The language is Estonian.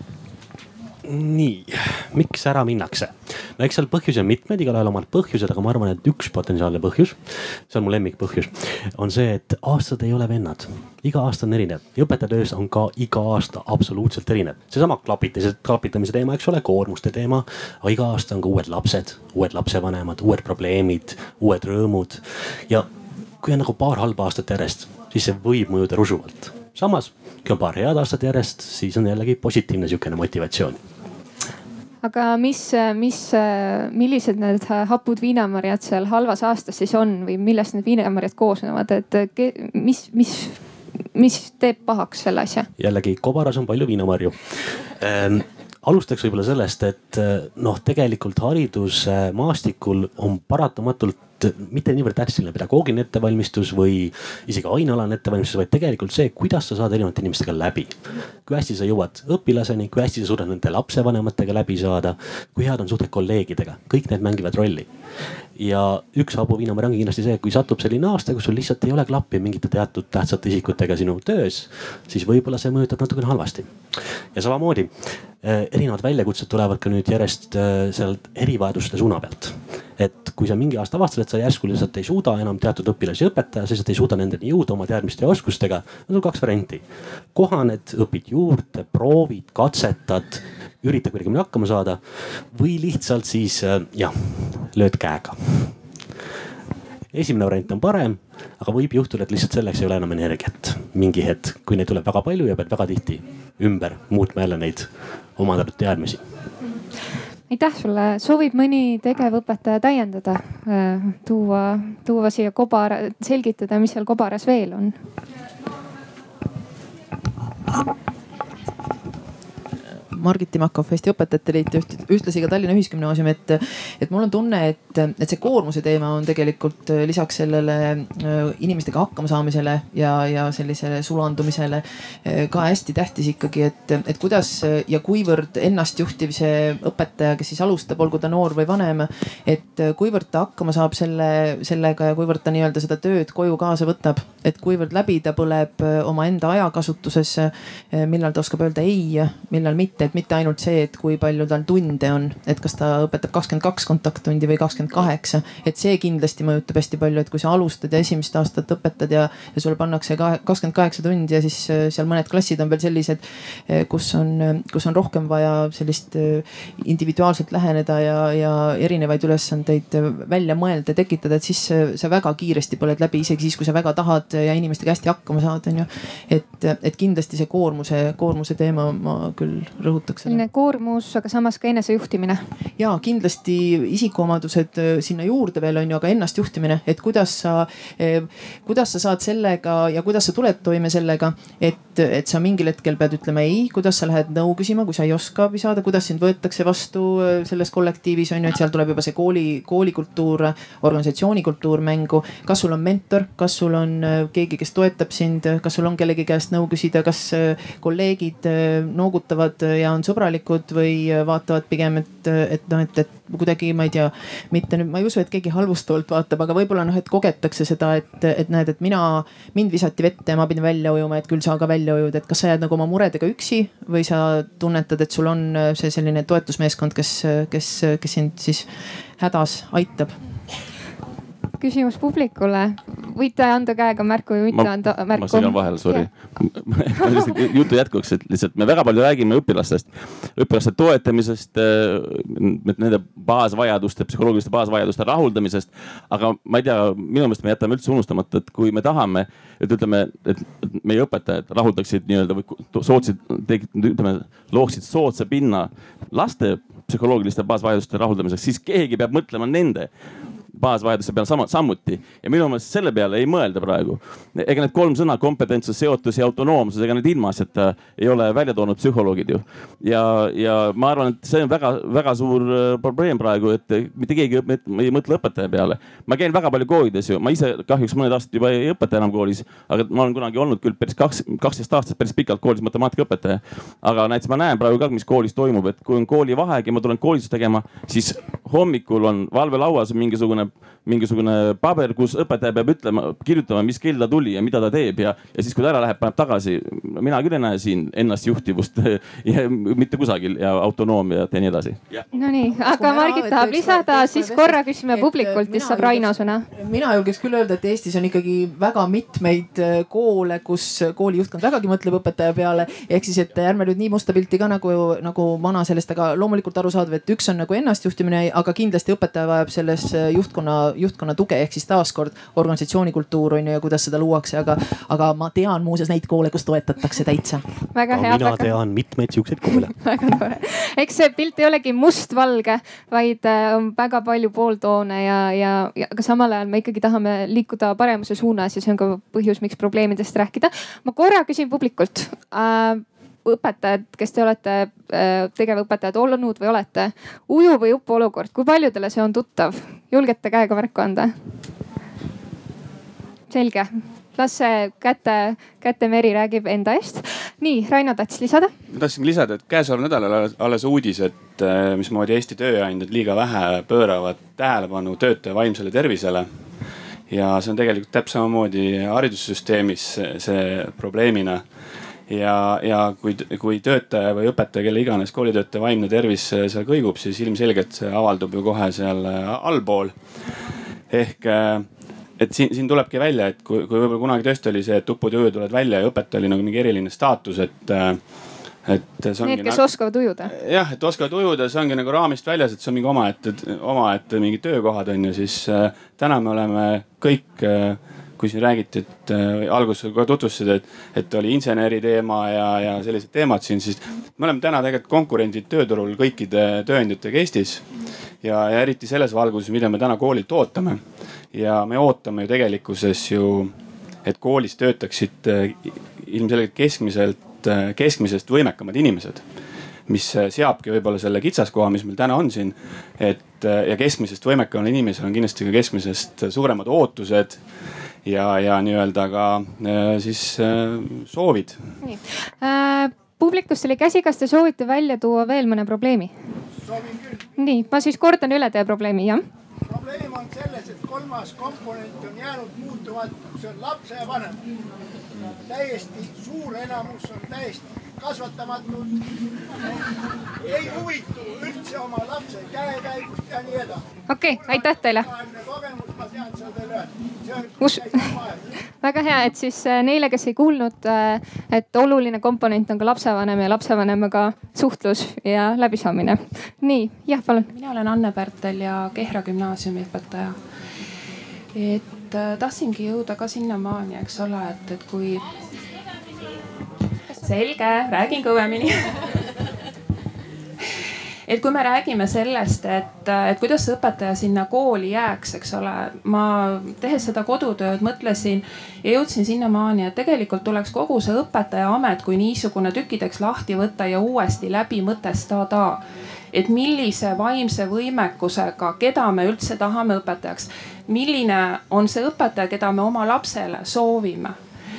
nii, miks ära minnakse? no eks seal põhjusi on mitmeid, igalühel omad põhjused, aga ma arvan, et üks potentsiaalne põhjus, see on mu lemmikpõhjus, on see, et aastad ei ole vennad. iga aasta on erinev ja õpetajatöös on ka iga aasta absoluutselt erinev. seesama klapitamise, klapitamise teema, eks ole, koormuste teema. aga iga aasta on ka uued lapsed, uued lapsevanemad, uued probleemid, uued rõõmud ja kui on nagu paar halba aastat järjest, siis see võib mõjuda rusuvalt samas, kui on paar head aastat järjest, siis on jällegi positiivne sihukene motivatsioon aga mis, mis, millised need hapud viinamarjad seal halvas aastas siis on või millest need viinamarjad koosnevad, et mis, mis, mis teeb pahaks selle asja? jällegi kobaras on palju viinamarju ähm, alustaks võib-olla sellest, et noh, tegelikult haridusmaastikul on paratamatult mitte niivõrd tähtsine pedagoogiline ettevalmistus või isegi ainealane ettevalmistus, vaid tegelikult see, kuidas sa saad erinevate inimestega läbi. kui hästi sa jõuad õpilaseni, kui hästi sa suudad nende lapsevanematega läbi saada, kui head on suhted kolleegidega, kõik need mängivad rolli ja üks habu viinamäär ongi kindlasti see, kui satub selline aasta, kus sul lihtsalt ei ole klappi mingite teatud tähtsate isikutega sinu töös, siis võib-olla see mõjutab natukene halvasti. ja samamoodi eh, erinevad väljakutsed tulevad ka nüüd järjest eh, sealt erivajaduste suuna pealt. et kui sa mingi aasta avastad, et sa järsku lihtsalt ei suuda enam teatud õpilasi õpetada, sa lihtsalt ei suuda nendeni jõuda oma teadmiste ja oskustega, on sul kaks varianti. kohaned, õpid juurde, proovid, katsetad ürita kuidagi hakkama saada või lihtsalt siis äh, jah, lööd käega. esimene variant on parem, aga võib juhtuda, et lihtsalt selleks ei ole enam energiat mingi hetk, kui neid tuleb väga palju ja pead väga tihti ümber muutma jälle neid omandatud teadmisi aitäh sulle, soovib mõni tegevõpetaja täiendada, äh, tuua, tuua siia kobara, selgitada, mis seal kobaras veel on? Margit Timakov, Eesti Õpetajate Liit ja ühtlasi ka Tallinna Ühisgümnaasium, et, et mul on tunne, et, et see koormuse teema on tegelikult äh, lisaks sellele äh, inimestega hakkama saamisele ja, ja sellisele sulandumisele äh, ka hästi tähtis ikkagi, et, et kuidas ja kuivõrd ennastjuhtiv see õpetaja, kes siis alustab, olgu ta noor või vanem, et kuivõrd ta hakkama saab selle, sellega ja kuivõrd ta nii-öelda seda tööd koju kaasa võtab, et kuivõrd läbi ta põleb omaenda ajakasutuses, millal ta oskab öelda ei, millal mitte et mitte ainult see, et kui palju tal tunde on, et kas ta õpetab kakskümmend kaks kontakttundi või kakskümmend kaheksa. et see kindlasti mõjutab hästi palju, et kui sa alustad ja esimest aastat õpetad ja, ja sulle pannakse kakskümmend kaheksa tundi ja siis äh, seal mõned klassid on veel sellised, äh, kus on, kus on rohkem vaja sellist individuaalselt läheneda ja, ja erinevaid ülesandeid välja mõelda, tekitada, et siis sa väga kiiresti põled läbi, isegi siis, kui sa väga tahad ja inimestega hästi hakkama saad, on ju. et, et kindlasti see koormuse, koormuse teema ma küll rõhutaks. selline koormus, aga samas ka enesejuhtimine. ja kindlasti isikuomadused äh, sinna juurde veel on ju, aga ennastjuhtimine, et kuidas sa, äh, kuidas sa saad sellega ja kuidas sa tuled toime sellega, et, et sa mingil hetkel pead ütlema ei, kuidas sa lähed nõu küsima, kui sa ei oska abi saada, kuidas sind võetakse vastu äh, selles kollektiivis on ju, et seal tuleb juba see kooli, koolikultuur, organisatsioonikultuur mängu. kas sul on mentor, kas sul on keegi, kes toetab sind, kas sul on kellegi käest nõu küsida, kas kolleegid noogutavad ja on sõbralikud või vaatavad pigem, et, et noh, et, et kuidagi, ma ei tea, mitte nüüd, ma ei usu, et keegi halvustavalt vaatab, aga võib-olla noh, et kogetakse seda, et, et näed, et mina, mind visati vette ja ma pidin välja ujuma, et küll sa ka välja ujud, et kas sa jääd nagu oma muredega üksi või sa tunnetad, et sul on see selline toetusmeeskond, kes, kes, kes sind siis hädas aitab küsimus publikule, võite anda käega märku või mitte ma, anda märku. ma segan vahele, sorry. jutu jätkuks, et lihtsalt me väga palju räägime õpilastest, õpilaste toetamisest, äh, nende baasvajaduste, psühholoogiliste baasvajaduste rahuldamisest. aga ma ei tea, minu meelest me jätame üldse unustamata, et kui me tahame, et ütleme, et meie õpetajad rahuldaksid nii-öelda või sootsid, ütleme, looksid soodsa pinna laste psühholoogiliste baasvajaduste rahuldamiseks, siis keegi peab mõtlema nende baasvajaduste peale sama, samuti. ja minu meelest selle peale ei mõelda praegu. ega need kolm sõna kompetentsus, seotus ja autonoomsus, ega need ilmaasjata ei ole välja toonud psühholoogid ju. ja, ja ma arvan, et see on väga-väga suur äh, probleem praegu, et mitte keegi ei mõtle õpetaja peale. ma käin väga palju koolides ju, ma ise kahjuks mõned aastad juba ei õpeta enam koolis, aga ma olen kunagi olnud küll päris kaks, kaksteist aastat päris pikalt koolis matemaatikaõpetaja. aga näiteks ma näen praegu ka, mis koolis toimub, et kui on koolivaheaeg ja ma tulen koolitust tegema, siis hommikul on valvelauas mingisugune mingisugune paber, kus õpetaja peab ütlema, kirjutama, mis kell ta tuli ja mida ta teeb ja, ja siis, kui ta ära läheb, paneb tagasi. mina küll ei näe siin ennastjuhtivust mitte kusagil ja autonoomiat ja nii edasi. Nonii, aga Margit tahab lisada, siis korra küsime publikult, siis saab Raino sõna. mina julgeks küll öelda, et Eestis on ikkagi väga mitmeid äh, koole, kus kooli juhtkond vägagi mõtleb õpetaja peale. ehk siis, et ärme nüüd nii musta pilti ka nagu, nagu mana sellest, aga loomulikult arusaadav, et üks on nagu ennastjuhtimine, aga kindlasti õpetaja vajab selles äh, juhtkonna juhtkonna tuge ehk siis taaskord organisatsioonikultuur on ju ja kuidas seda luuakse, aga, aga ma tean muuseas neid koole, kus toetatakse täitsa. väga hea. mina väga... tean mitmeid siukseid koole väga tore, eks see pilt ei olegi mustvalge, vaid äh, on väga palju pooltoone ja, ja, ja aga samal ajal me ikkagi tahame liikuda paremuse suunas ja see on ka põhjus, miks probleemidest rääkida. ma korra küsin publikult äh, õpetajad, kes te olete äh, tegevõpetajad olnud või olete, uju või upu olukord, kui paljudele see on tuttav? julgete käega märku anda? selge, las see käte, kätemeri räägib enda eest. nii, Raino tahtis lisada? ma tahtsin lisada, et käesoleval nädalal alles uudis, et äh, mismoodi Eesti tööandjad liiga vähe pööravad tähelepanu töötaja vaimsele tervisele ja see on tegelikult täpselt samamoodi haridussüsteemis see probleemina ja, ja kui, kui töötaja või õpetaja, kelle iganes koolitöötaja vaimne tervis seal kõigub, siis ilmselgelt see avaldub ju kohe seal äh, allpool. ehk äh, et siin, siin tulebki välja, et kui, kui võib-olla kunagi tõesti oli see, et upud ja ujud tulevad välja ja õpetaja oli nagu mingi eriline staatus, et äh, et see ongi. Need, kes nagu, oskavad ujuda. jah, et oskavad ujuda, see ongi nagu raamist väljas, et see on mingi omaette, omaette mingid töökohad on ju, siis äh, täna me oleme kõik äh, kui siin räägiti, et äh, alguses ka tutvustasid, et, et oli inseneri teema ja, ja sellised teemad siin, siis me oleme täna tegelikult konkurendid tööturul kõikide tööandjatega Eestis. ja, ja eriti selles valguses, mida me täna koolilt ootame. ja me ootame ju tegelikkuses ju, et koolis töötaksid äh, ilmselgelt keskmiselt, äh, keskmisest võimekamad inimesed mis seabki võib-olla selle kitsaskoha, mis meil täna on siin. et ja keskmisest võimekamal inimesel on kindlasti ka keskmisest suuremad ootused ja, ja nii-öelda ka äh, siis äh, soovid. nii äh,, publikust oli käsi, kas te soovite välja tuua veel mõne probleemi? soovin küll. nii, ma siis kordan üle teie probleemi, jah probleem on selles, et kolmas komponent on jäänud muutumatu, see on lapsevanem. täiesti suur enamus on täiesti kasvatamatud, ei huvitu üldse oma lapse käekäigust ja nii edasi. okei okay,, aitäh teile. kogemus, ma tean seda teile öelda. see on Us- väga hea, et siis äh, neile, kes ei kuulnud, et oluline komponent on ka lapsevanem ja lapsevanemaga suhtlus ja läbisaamine. nii, jah, palun. mina olen Anne Pärtel ja Kehra gümnaasiumi õpetaja. et äh, tahtsingi jõuda ka sinnamaani, eks ole, et, et kui. Selge, räägin kõvemini. Et kui me räägime sellest, et, et kuidas õpetaja sinna kooli jääks, eks ole, ma tehes seda kodutööd mõtlesin ja jõudsin sinnamaani, et tegelikult tuleks kogu see õpetajaamet kui niisugune tükkideks lahti võtta ja uuesti läbi mõtestada et millise vaimse võimekusega, keda me üldse tahame õpetajaks, milline on see õpetaja, keda me oma lapsele soovime